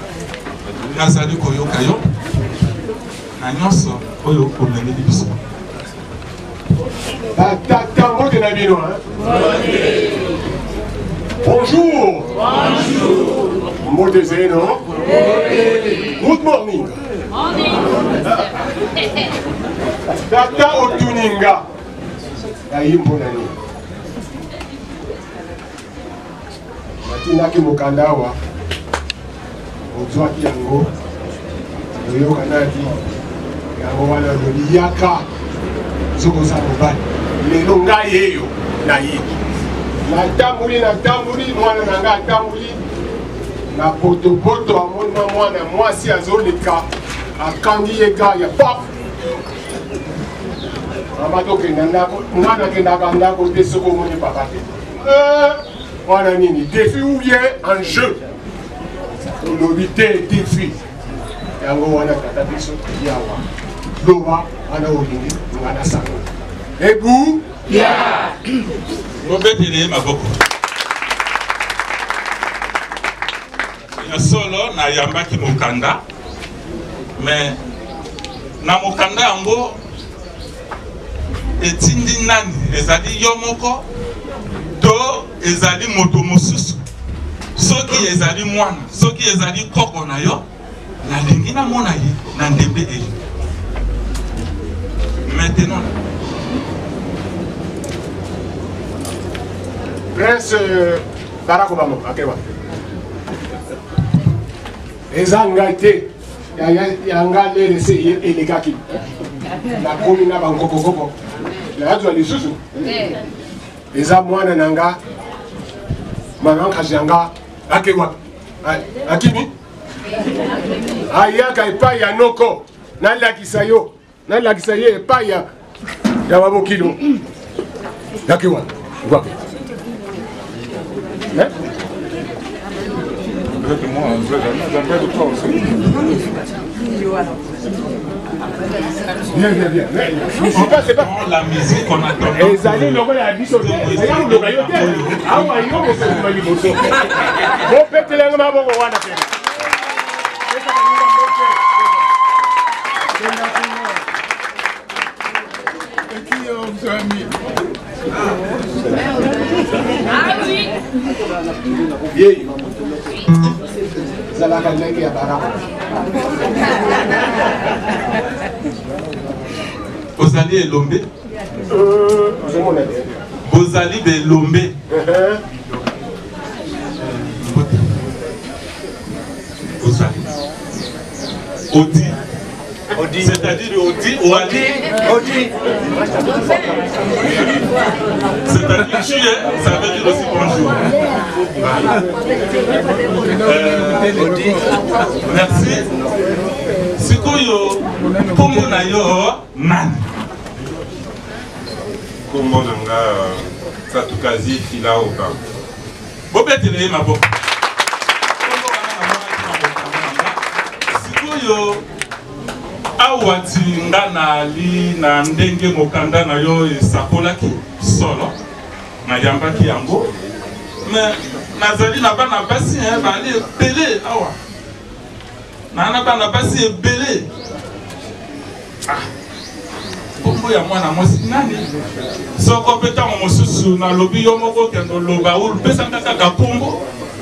nazali koyoka yo. Na nyonso oyo omemeli biso na bonjour. Zeno good morning. Tata otuninga. Yayimbo nani natindaki mokanda awa ozwaki yango oyoka nati yango wana lobi yaka zokoza mobali. Lelo ngai eyo nayebi natambuli natambuli mwana na ngai atambuli na potopoto amoni mwa mwana mwasi azoleka akangi ye ga ya pap. Amba tokenda ndako nga nakendaka ndako te soki omoni papa te. Eh, mwana nini défi ou bien en jeu? Olobi te défi. Yango wana tata biso yawa loba wana olingi nga nasanga ebu? Bobetele ye maboko. Ya solo nayambaki mokanda me na mokanda yango etindi nani? Ezali yo moko to ezali moto mosusu. Soki ezali mwana soki ezali koko na yo nalingi namona ye na ndembe eyo maintenant. Prince euh, barak obama akewa eza ngai te Ya- ya- yanga lerese elekaki nakomi na bankokokoko nayazwa lisusu eza mwana na nga mamankasi yanga akewa A- akimi ayaka epai ya noko nalakisa yo nalakisa ye epai ya babokilo. Mais, mais c'est pas, c'est pas. la musique on attend. Ezali lokola ya biso te eya koloka yo te awa yo mosokima liboso bopetelenga maboko wana pene Pesaka yeyo ezalaka ndenge ya baraka ozali elombe. Ozomona te bozali belombe ozali odi c'est-à-dire odi oali c'est-à-dire tu es ça veut dire aussi bonjour. Euh, merci. Sikoyo nkombo na yo nani kombo na nga satukazi filaoka bobetele ye maboko. Sikoyo awa ti nga nali na ndenge mokanda na yo esakolaki solo nayambaki yango. Me nazali na bana basi bali ebele awa. Naa na bana basi ebele. Ah, kombo ya mwana mwasi nani? Soko mpe ntango mosusu nalobi yo moko okende oloba olupesanga kaka kombo